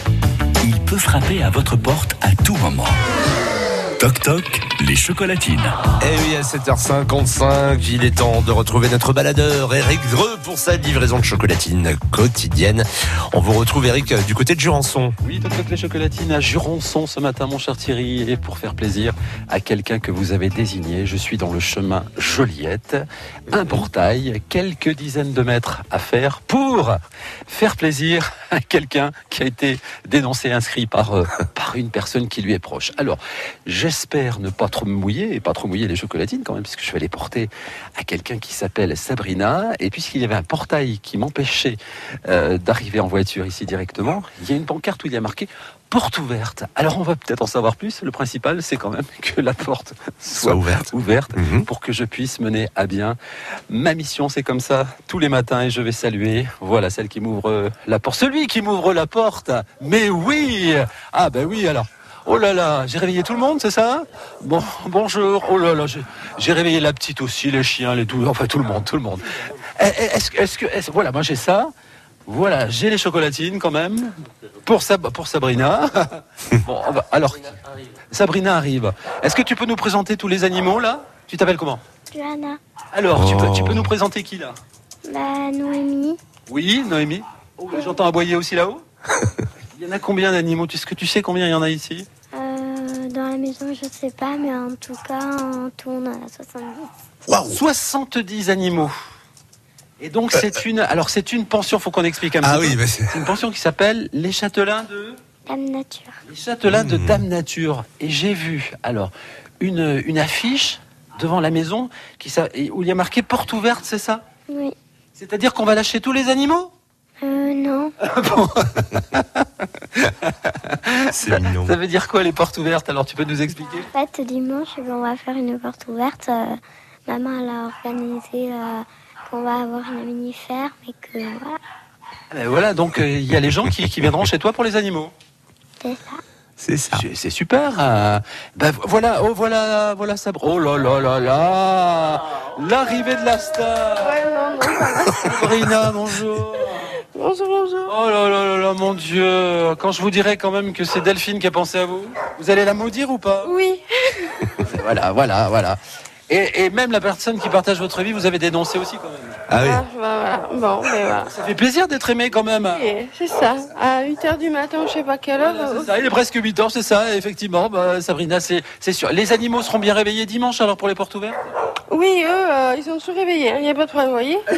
il peut frapper à votre porte à tout moment. Toc toc, les chocolatines. Et Eh oui, à 7h55, il est temps de retrouver notre baladeur Eric Dreux pour sa livraison de chocolatine quotidienne. On vous retrouve Eric du côté de Jurançon. Oui, donc les chocolatines à Jurançon ce matin, mon cher Thierry. Et pour faire plaisir à quelqu'un que vous avez désigné, je suis dans le chemin Joliette. Un portail, quelques dizaines de mètres à faire pour faire plaisir à quelqu'un qui a été dénoncé, inscrit par, euh, par une personne qui lui est proche. Alors, j'espère ne pas trop me mouiller et pas trop mouiller les chocolatines quand même, puisque je vais les porter à quelqu'un qui s'appelle Sabrina. Et puisqu'il y avait un portail qui m'empêchait euh, d'arriver en voiture ici directement, il y a une pancarte où il y a marqué porte ouverte. Alors on va peut-être en savoir plus. Le principal, c'est quand même que la porte soit, Soit ouverte. ouverte Mhm. pour que je puisse mener à bien ma mission. C'est comme ça tous les matins et je vais saluer. Voilà celle qui m'ouvre euh, la porte. Celui qui m'ouvre la porte. Mais oui. Ah ben oui alors. Oh là là, j'ai réveillé tout le monde, c'est ça Bon, bonjour. Oh là là, j'ai- j'ai réveillé la petite aussi, les chiens, les tout, enfin tout le monde, tout le monde. Eh, eh, Est-ce que, est-ce que, est-ce- voilà, moi j'ai ça. Voilà, j'ai les chocolatines quand même pour Sab- pour Sabrina. bon, on va- alors Sabrina arrive. Est-ce que tu peux nous présenter tous les animaux là Tu t'appelles comment Johanna, Alors, tu, peux, Oh. tu peux nous présenter qui là la Noémie, Oui, Noémie. Oh, J'entends aboyer aussi là-haut. Il y en a combien d'animaux Est-ce que tu sais combien il y en a ici euh, dans la maison, je sais pas, mais en tout cas, on tourne à 70. 70 animaux. Et donc c'est une alors c'est une pension, faut qu'on explique un petit Euh, Ah peu. oui, bah c'est- C'est une pension qui s'appelle les châtelains de La nature. Les châtelains Hmm. de Dame Nature. Et j'ai vu, alors, une, une affiche devant la maison qui, s'a- et où il y a marqué porte ouverte, c'est ça Oui. C'est-à-dire qu'on va lâcher tous les animaux Euh, non. c'est mignon. Ça veut dire quoi les portes ouvertes Alors tu peux nous expliquer En fait, dimanche, eh ben, on va faire une porte ouverte. Euh, maman, elle a organisé euh, qu'on va avoir une mini-ferme et que voilà, Ah ben Voilà, donc euh, il y a les gens qui, qui viendront chez toi pour les animaux. c'est ça. C'est ça. C'est- C'est super. euh. Ben vo- voilà, oh voilà, voilà ça. Oh là là là là L'arrivée de la star Sabrina, bonjour Bonjour, bonjour. Oh là là là là, mon Dieu Quand je vous dirai quand même que c'est Delphine qui a pensé à vous, vous allez la maudire ou pas Oui, Voilà, voilà, voilà. Et, et même la personne qui partage votre vie, vous avez dénoncé aussi quand même. Ah oui. Ah, bah, voilà. bon, mais voilà. Ça fait plaisir d'être aimé quand même. Et C'est ça, à 8h du matin, je sais pas quelle heure. Voilà, c'est ça, il est presque 8 heures, c'est ça, effectivement. Bah, Sabrina, c'est c'est sûr. Les animaux seront bien réveillés dimanche alors pour les portes ouvertes Oui, eux, euh, ils sont tous réveillés, il n'y a pas de problème, vous voyez